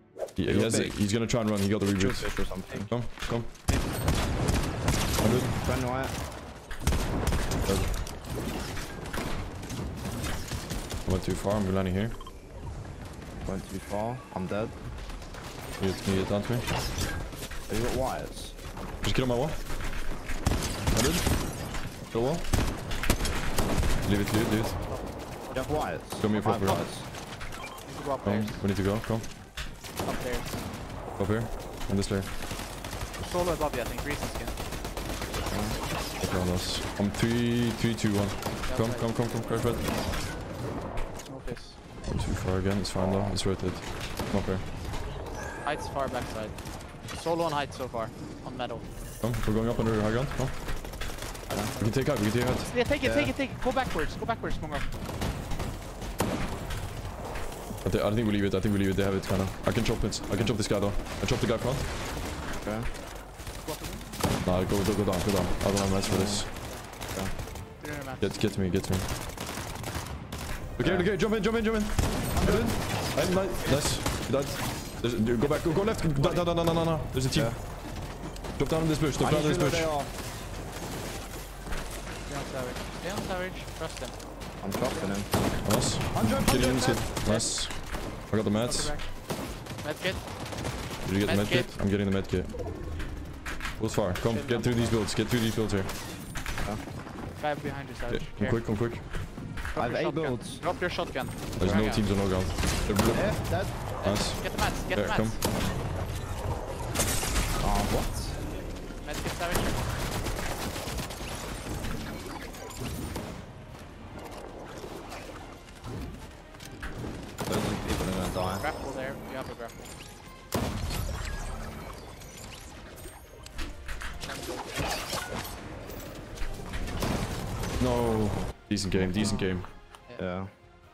He, he has, big. he's gonna try and run. He got the Chill reboot. or something. Come, come. I'm good. Friend Wyatt. I went too far. I'm landing here. Went too far. I'm dead. Can you, can you get down to me? Have you got wires? Just get on my wall. I did. Kill wall. Leave it, leave it, leave it. You have wires? Show me a I have proper wires. Go Come, upstairs. we need to go. Come. Upstairs. Up here. On this layer. Solo above you, I think. Reason skin. Okay, on us. I'm three, three, two, one. Come, come, come, come. Crash red. Smoke this. I'm too far again. It's fine though. It's worth it. Come up here. Heights far backside. Solo on height so far. On metal. Come. We're going up under high ground. Come. We can take out. We can take out. Yeah, take it, Yeah. take it, take it. Go backwards. Go backwards, Mongo. I, thi- I think we leave it. I think we leave it. They have it kind of. I can chop it. I can chop this guy though. I chop the guy front. Okay. Go up again. Nah, go, go, go down, go down. I don't have mats for this. 300 maps. Get, get to me, get to me. Okay, Yeah. okay, jump in, jump in, jump in. Jump in. Hey, nice, nice. You died. There's, dude, go back, go, go left. Go, down, down, down, down, down, down. There's a team. Yeah. Drop down in this bush, drop I down in this bush. they are. Stay on savage. Stay on savage. Trust him. I'm trusting him. Nice. 100, Get in this 100, kid. Nice. I got the mats. Medkit. Did you get med Med kit? kit. I'm getting the med kit. Far? Come, get through these builds. Get through these builds here. Guy behind you, Yeah, savage. come quick, come quick. Drop I have eight shotgun. builds. Drop your shotgun. There's Drag no out. teams on no ground. They're blue. Yeah, dead. Nice. Get the mats. Get There, the come. mats. Oh, what? Medkit savage. Those are people are gonna die. Grapple there. You have a grapple. No. Decent game, decent oh. game. Yeah.